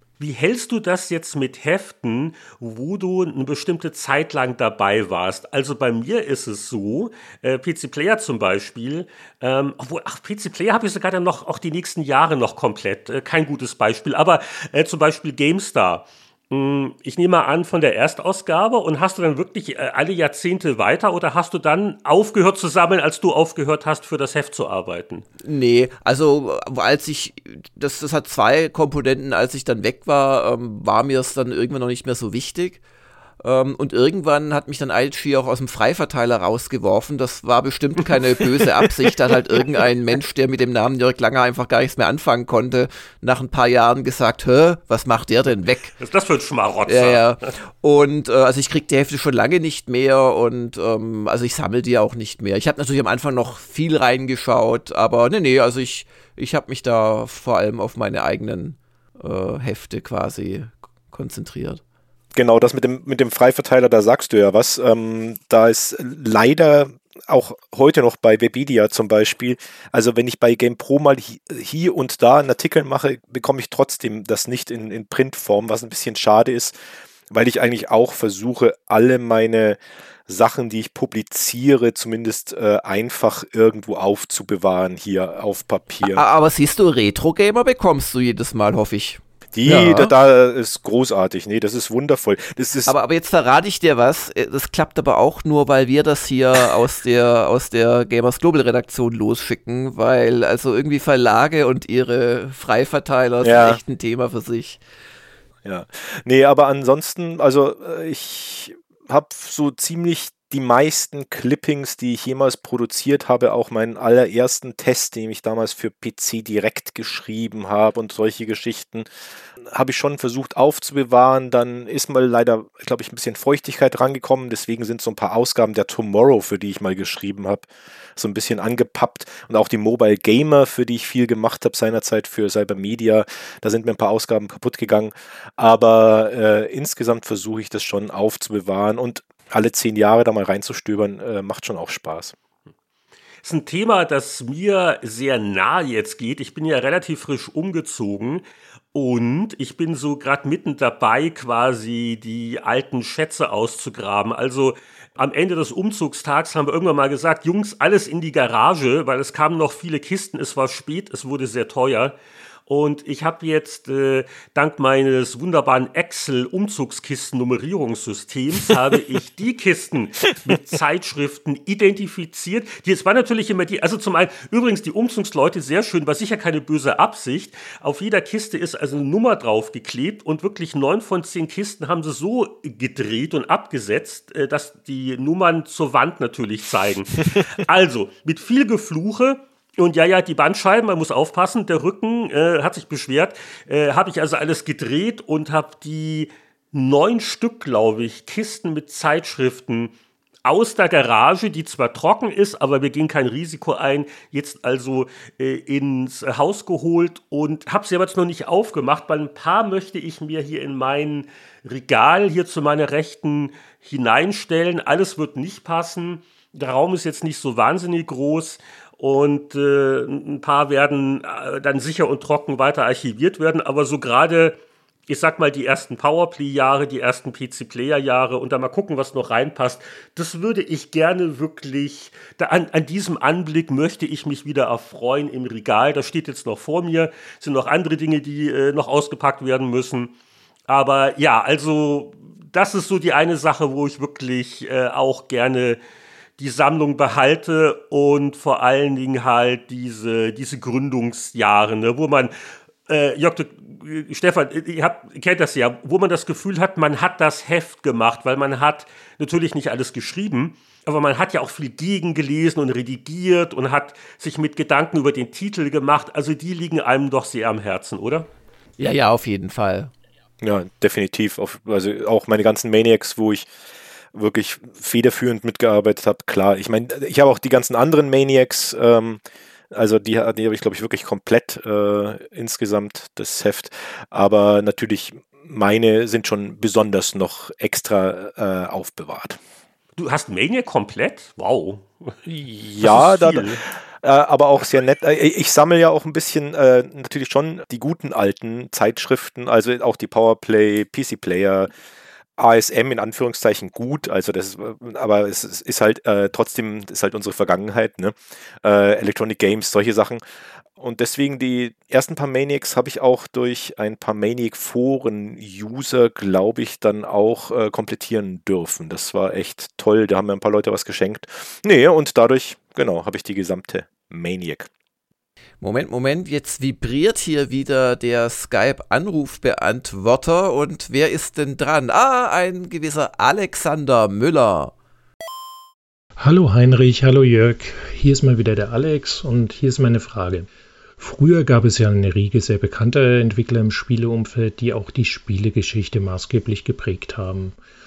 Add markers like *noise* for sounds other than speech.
Wie hältst du das jetzt mit Heften, wo du eine bestimmte Zeit lang dabei warst? Also bei mir ist es so, äh, PC Player zum Beispiel, ähm, obwohl, ach, PC Player habe ich sogar dann noch auch die nächsten Jahre noch komplett, äh, kein gutes Beispiel, aber äh, zum Beispiel GameStar. Hm, ich nehme mal an von der Erstausgabe und hast du dann wirklich äh, alle Jahrzehnte weiter oder hast du dann aufgehört zu sammeln, als du aufgehört hast, für das Heft zu arbeiten? Nee, also als ich, das, das hat zwei Komponenten, als ich dann weg war, ähm, war mir es dann irgendwann noch nicht mehr so wichtig. Ähm, und irgendwann hat mich dann IHG auch aus dem Freiverteiler rausgeworfen. Das war bestimmt keine böse Absicht. Da hat halt irgendein Mensch, der mit dem Namen Jörg Langer einfach gar nichts mehr anfangen konnte, nach ein paar Jahren gesagt, hä, was macht der denn weg? Was ist das für ein Schmarotzer? Ja, ja. Und äh, also ich krieg die Hälfte schon lange nicht mehr und ähm, also ich sammle die auch nicht mehr. Ich habe natürlich am Anfang noch viel reingeschaut, aber nee, nee, also ich, ich habe mich da vor allem auf meine eigenen äh, Hefte quasi konzentriert. Genau, das mit dem, mit dem Freiverteiler, da sagst du ja was. Ähm, da ist leider auch heute noch bei Webedia zum Beispiel, also wenn ich bei GamePro mal hier und da einen Artikel mache, bekomme ich trotzdem das nicht in, in Printform, was ein bisschen schade ist, weil ich eigentlich auch versuche, alle meine Sachen, die ich publiziere, zumindest äh, einfach irgendwo aufzubewahren hier auf Papier. Aber siehst du, Retro-Gamer bekommst du jedes Mal, hoffe ich. Die, ja. da, da, ist großartig, nee, das ist wundervoll. Das ist aber, aber jetzt verrate ich dir was, äh, das klappt aber auch nur, weil wir das hier aus der, aus der Gamers Global Redaktion losschicken, weil also irgendwie Verlage und ihre Freiverteiler ja. sind echt ein Thema für sich. Ja, nee, aber ansonsten, also äh, ich habe so ziemlich die meisten Clippings, die ich jemals produziert habe, auch meinen allerersten Test, den ich damals für PC direkt geschrieben habe und solche Geschichten, habe ich schon versucht aufzubewahren. Dann ist mal leider, glaube ich, ein bisschen Feuchtigkeit rangekommen. Deswegen sind so ein paar Ausgaben der Tomorrow, für die ich mal geschrieben habe, so ein bisschen angepappt. Und auch die Mobile Gamer, für die ich viel gemacht habe seinerzeit für Cybermedia, da sind mir ein paar Ausgaben kaputt gegangen. Aber äh, insgesamt versuche ich das schon aufzubewahren. Und alle zehn Jahre da mal reinzustöbern, äh, macht schon auch Spaß. Das ist ein Thema, das mir sehr nah jetzt geht. Ich bin ja relativ frisch umgezogen und ich bin so gerade mitten dabei, quasi die alten Schätze auszugraben. Also am Ende des Umzugstags haben wir irgendwann mal gesagt, Jungs, alles in die Garage, weil es kamen noch viele Kisten, es war spät, es wurde sehr teuer. Und ich habe jetzt äh, dank meines wunderbaren Excel-Umzugskisten-Nummerierungssystems *laughs* habe ich die Kisten mit Zeitschriften identifiziert. Die, es war natürlich immer die, also zum einen, übrigens die Umzugsleute, sehr schön, war sicher keine böse Absicht. Auf jeder Kiste ist also eine Nummer draufgeklebt und wirklich neun von zehn Kisten haben sie so gedreht und abgesetzt, äh, dass die Nummern zur Wand natürlich zeigen. *laughs* also, mit viel Gefluche und ja, ja, die Bandscheiben, man muss aufpassen, der Rücken äh, hat sich beschwert. Äh, habe ich also alles gedreht und habe die neun Stück, glaube ich, Kisten mit Zeitschriften aus der Garage, die zwar trocken ist, aber wir gehen kein Risiko ein, jetzt also äh, ins Haus geholt und habe sie aber jetzt noch nicht aufgemacht, weil ein paar möchte ich mir hier in mein Regal hier zu meiner Rechten hineinstellen. Alles wird nicht passen. Der Raum ist jetzt nicht so wahnsinnig groß und äh, ein paar werden äh, dann sicher und trocken weiter archiviert werden, aber so gerade ich sag mal, die ersten Powerplay-Jahre, die ersten PC-Player-Jahre und dann mal gucken, was noch reinpasst. Das würde ich gerne wirklich, da an, an diesem Anblick möchte ich mich wieder erfreuen im Regal. Das steht jetzt noch vor mir, sind noch andere Dinge, die äh, noch ausgepackt werden müssen. Aber ja, also das ist so die eine Sache, wo ich wirklich äh, auch gerne die Sammlung behalte und vor allen Dingen halt diese, diese Gründungsjahre, ne, wo man äh, Jörg, du Stefan, ihr, habt, ihr kennt das ja, wo man das Gefühl hat, man hat das Heft gemacht, weil man hat natürlich nicht alles geschrieben, aber man hat ja auch viel gegengelesen und redigiert und hat sich mit Gedanken über den Titel gemacht. Also die liegen einem doch sehr am Herzen, oder? Ja, ja, auf jeden Fall. Ja, definitiv. also auch meine ganzen Maniacs, wo ich wirklich federführend mitgearbeitet habe. Klar, ich meine, ich habe auch die ganzen anderen Maniacs ähm, also die, die habe ich, glaube ich, wirklich komplett äh, insgesamt das Heft. Aber natürlich, meine sind schon besonders noch extra äh, aufbewahrt. Du hast Mania komplett? Wow. Ja, da, äh, aber auch sehr nett. Äh, ich sammle ja auch ein bisschen äh, natürlich schon die guten alten Zeitschriften, also auch die Powerplay, PC Player, ASM in Anführungszeichen gut, also das, aber es, ist halt äh, trotzdem ist halt unsere Vergangenheit, ne? Äh, Electronic Games, solche Sachen. Und deswegen die ersten paar Maniacs habe ich auch durch ein paar Maniac-Foren-User, glaube ich, dann auch äh, komplettieren dürfen. Das war echt toll. Da haben mir ein paar Leute was geschenkt. Nee, und dadurch, genau, habe ich die gesamte Maniac. Moment, Moment, jetzt vibriert hier wieder der Skype-Anrufbeantworter und wer ist denn dran? Ah, ein gewisser Alexander Müller. Hallo Heinrich, hallo Jörg, hier ist mal wieder der Alex und hier ist meine Frage. Früher gab es ja eine Riege sehr bekannter Entwickler im Spieleumfeld, die auch die Spielegeschichte maßgeblich geprägt haben.